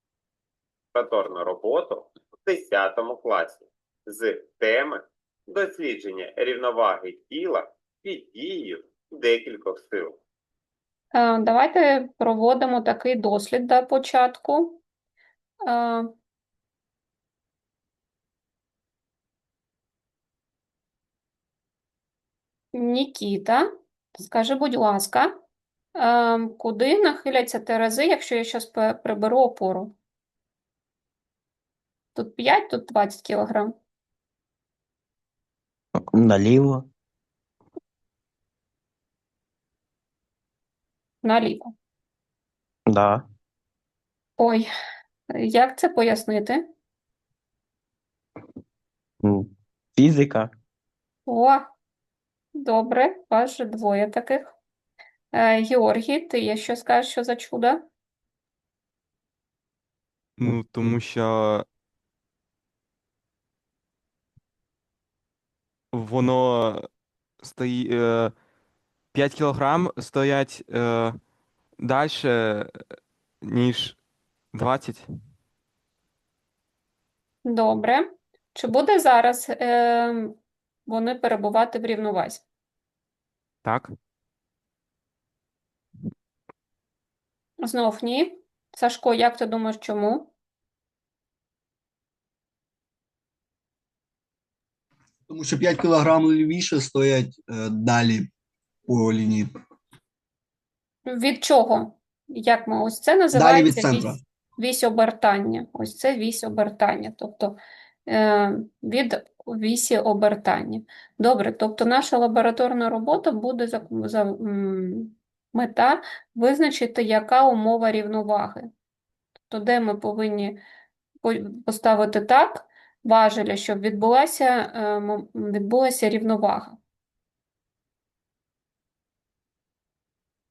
лабораторну роботу в 10 класі з теми дослідження рівноваги тіла під дією декількох сил. Е, Давайте проводимо такий дослід для початку. Е, Нікіта, скажи, будь ласка, е, куди нахиляться терези, якщо я зараз приберу опору? Тут 5, тут 20 кілограм. Наліво. Наліво. Да. Ой, як це пояснити? М, Фізика. О, добре, вас же двоє таких. Е, Георгій, ти є що скажеш, що за чудо? Ну, тому що воно стоїть. Е, 5 кілограм стоять е, далі, ніж 20. Добре. Чи буде зараз е, вони перебувати в рівновазі? Так? Знов ні. Сашко, як ти думаєш, чому? Тому що 5 кілограм лівіше стоять е, далі по лінії. Від чого? Як ми? Ось це Далі від називається центра. вісь, вісь обертання. Ось це вісь обертання. Тобто е, від вісі обертання. Добре, тобто наша лабораторна робота буде за, за м, мета визначити, яка умова рівноваги. Тобто, де ми повинні по- поставити так важеля, щоб відбулася, е, відбулася рівновага.